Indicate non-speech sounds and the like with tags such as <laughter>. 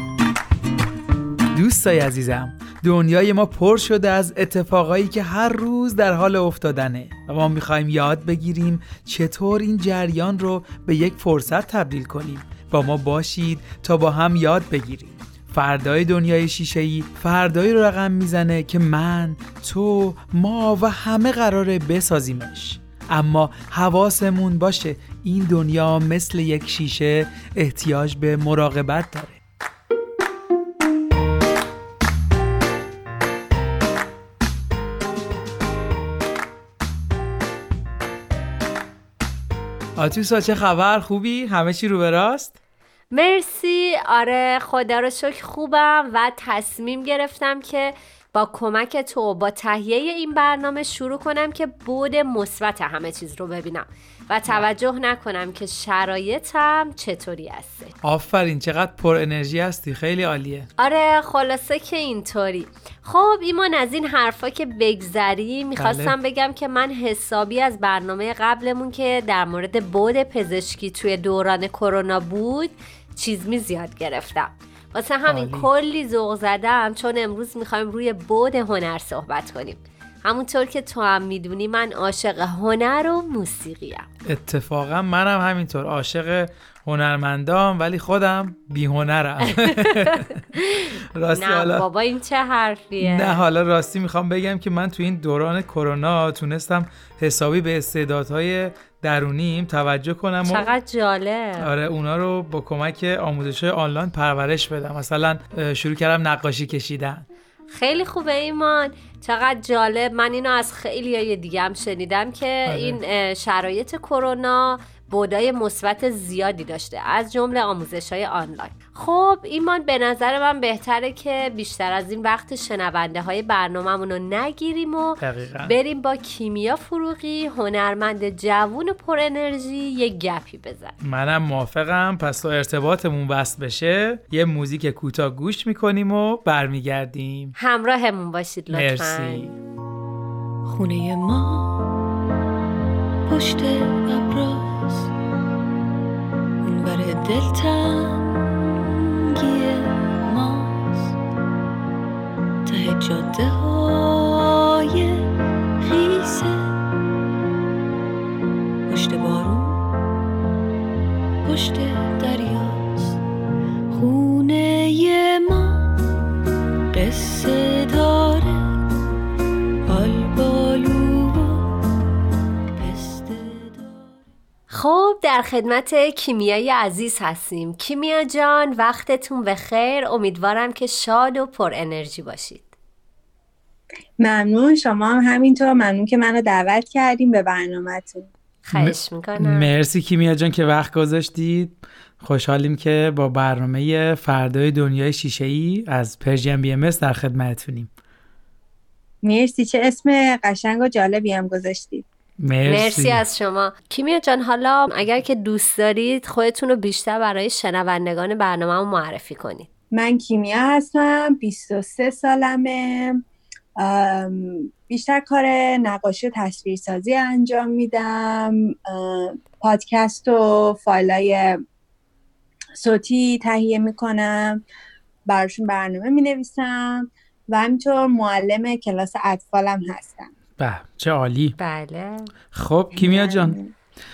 دوستای عزیزم دنیای ما پر شده از اتفاقایی که هر روز در حال افتادنه و ما می‌خوایم یاد بگیریم چطور این جریان رو به یک فرصت تبدیل کنیم. با ما باشید تا با هم یاد بگیریم. فردای دنیای شیشه‌ای فردایی رو رقم می‌زنه که من تو ما و همه قراره بسازیمش. اما حواسمون باشه این دنیا مثل یک شیشه احتیاج به مراقبت داره آتوسا چه خبر خوبی؟ همه چی رو راست؟ مرسی آره خدا رو شکر خوبم و تصمیم گرفتم که با کمک تو با تهیه این برنامه شروع کنم که بود مثبت همه چیز رو ببینم. و توجه نکنم که شرایطم چطوری هسته آفرین چقدر پر انرژی هستی. خیلی عالیه. آره خلاصه که اینطوری. خب ایمان از این حرفا که بگذری می‌خواستم بله. بگم که من حسابی از برنامه قبلمون که در مورد بود پزشکی توی دوران کرونا بود چیز می زیاد گرفتم. واسه همین کلی ذوق زدم چون امروز می‌خوایم روی بود هنر صحبت کنیم. همونطور که تو هم می‌دونی من عاشق هنر و موسیقیم. اتفاقا منم همینطور عاشق هنرمندام ولی خودم بی هنرم. <laughs> راستی نه حالا... بابا این چه حرفیه؟ نه حالا راستی می‌خوام بگم که من تو این دوران کرونا تونستم حسابی به استعدادهای درونیم توجه کنم چقدر جالب. آره اونا رو با کمک آموزش آنلاین پرورش بدم. مثلا شروع کردم نقاشی کشیدن. خیلی خوبه ایمان. چقدر جالب. من اینو از خیلی های دیگه هم شنیدم که آره. این شرایط کرونا بودای مثبت زیادی داشته از جمله آموزش های آنلاین. خب ایمان به نظر من بهتره که بیشتر از این وقت شنونده های برنامه رو نگیریم و بریم با کیمیا فروغی هنرمند جوون و پر انرژی یه گپی بزن منم موافقم. پس تو ارتباطمون بست بشه یه موزیک کوتاه گوش می‌کنیم و برمیگردیم. همراهمون باشید لطفا. مرسی. خونه ما پشت ابراز. اونور دلتنگی ماست. ته جاده های خیسه. پشت بارون پشت دریاست. خونه ما قصه در خدمت کیمیای عزیز هستیم. کیمیا جان وقتتون به خیر امیدوارم که شاد و پر انرژی باشید. ممنون. شما هم همینطور. ممنون که منو دعوت کردیم به برنامهتون. خواهش می‌کنم. مرسی کیمیا جان که وقت گذاشتید. خوشحالیم که با برنامه فردای دنیای شیشه ای از پرژیم بی ام در خدمتتونیم. مرسی. چه اسم قشنگ و جالبی هم گذاشتید. مرسی. مرسی از شما. کیمیا جان حالا اگر که دوست دارید خودتون رو بیشتر برای شنوندگان برنامه معرفی کنید. من کیمیا هستم 23 سالمه. بیشتر کار نقاشی و تصویرسازی انجام میدم. پادکست و فایلای صوتی تهیه می‌کنم. براشون برنامه می‌نویسم. و همینطور معلم کلاس اطفالم هستم. به چه عالی. بله. خب کیمیا جان